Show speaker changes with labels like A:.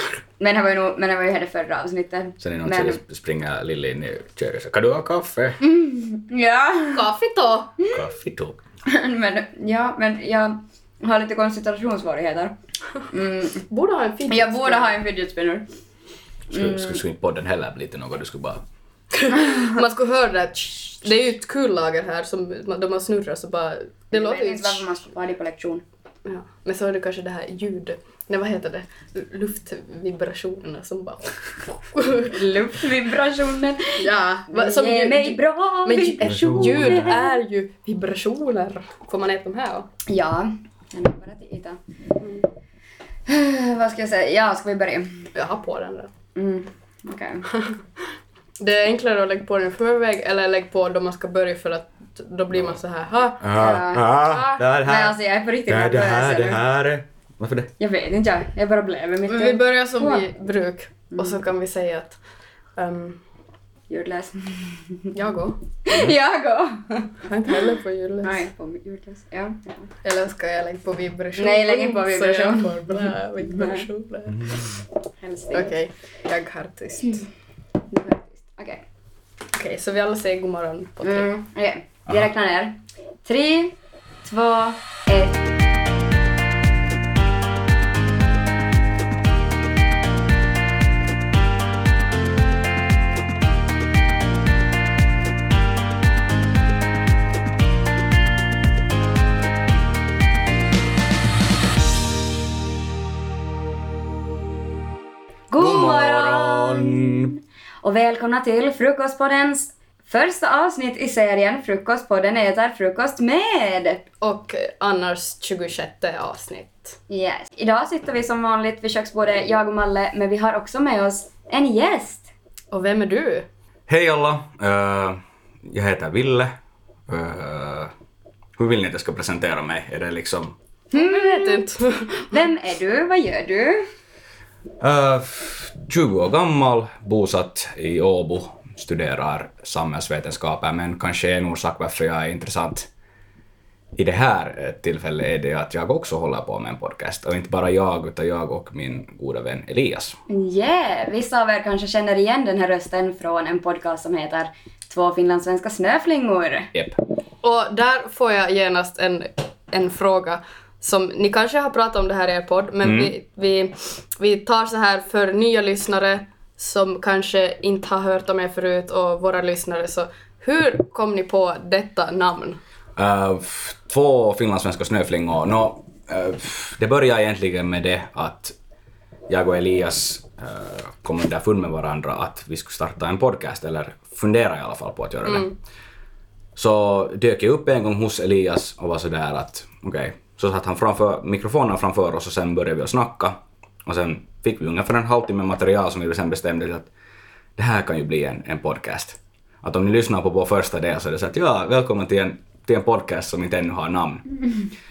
A: men det var ju, nog, men det var ju här det förra avsnittet.
B: Sen innan
A: men, Mm.
B: springer springa Lilly in i köket så kan du ha kaffe?
A: ja,
C: Kaffe då!
B: Kaffe då.
A: men, ja, men jag har lite koncentrationssvårigheter. Mm,
C: Borde ha en fidget
A: jag borde
C: spinner.
A: ha en fidget spinner.
B: Skulle mm. skulle inte podden heller bli till något, du skulle bara...
C: Man skulle höra det. här, tsch. Det är ju ett kullager här som då man snurrar så bara... Det
A: jag
C: låter
A: vet
C: ju...
A: inte varför man skulle ha det på lektion.
C: Ja. Men så är det kanske det här ljud... Nej, vad heter det? Luftvibrationerna som bara...
A: Luftvibrationen.
C: ja. va- Som
A: Ge
C: ju-
A: mig bra
C: Men
A: vibrationer.
C: ljud är ju vibrationer. Får man äta de här? va?
A: Ja, jag vill bara titta. Vad ska jag säga? Ja, ska vi börja?
C: Jag har på den där.
A: Mm, okej.
C: Det är enklare att lägga på den i förväg eller lägga på då man ska börja för att då blir man så här ha.
A: Ja.
B: ah, det
A: Nej, alltså jag är på riktigt nervös. nu.
B: är... Varför det?
A: Jag vet inte, jag, jag bara blev mitt
C: Men vi börjar som vi bruk och
A: Mm.
C: så kan vi säga att ehm,
A: Ljudlös.
C: jag går.
A: jag går!
C: Jag är inte heller på julen.
A: Nej, på mig, ljudlös. Ja. ja.
C: Eller ska jag lägga på vibration?
A: Nej, lägg in på
C: Så
A: vibration.
C: jag får blä, vibration. blä.
A: Helst
C: Okej,
A: inte.
C: jag har tyst.
A: Mm.
C: Okej,
A: Okej.
C: så vi alla säger god morgon på tre.
A: Mm, Okej, vi räknar ner. Tre, två, ett. God morgon! Och välkomna till Frukostpoddens första avsnitt i serien Frukostpodden äter frukost med!
C: Och eh, annars 26 avsnitt.
A: Yes. Idag sitter vi som vanligt vid köksbordet, jag och Malle, men vi har också med oss en gäst.
C: Och vem är du?
A: Mm.
B: Hej alla! Eh, jag heter Ville. Eh, hur vill ni att jag ska presentera mig? Är det liksom...
C: Jag vet inte.
A: Vem är du? Vad gör du?
B: Uh, 20 år gammal, bosatt i Åbo, studerar samhällsvetenskaper men kanske en orsak varför jag är intressant i det här eh, tillfället är det att jag också håller på med en podcast och inte bara jag utan jag och min goda vän Elias.
A: Yeah! Vissa av er kanske känner igen den här rösten från en podcast som heter Två finlandssvenska snöflingor.
B: Jep.
C: Och där får jag genast en, en fråga som ni kanske har pratat om det här i er podd, men vi, vi, vi tar så här för nya lyssnare som kanske inte har hört om er förut och våra lyssnare. Så hur kom ni på detta namn?
B: Uh, f- två finlandssvenska snöflingor. Nå, eh, f- det börjar egentligen med det att jag och Elias eh, kom underfund med varandra att vi skulle starta en podcast, eller fundera i alla fall på att göra det. Så dök jag upp en gång hos Elias och var sådär att okej, så satt han framför mikrofonen framför oss och sen började vi att snacka. Och sen fick vi ungefär en halvtimme material som vi sen bestämde att det här kan ju bli en, en podcast. Att om ni lyssnar på vår första del så är det så att ja, välkommen till en, till en podcast som inte ännu har namn.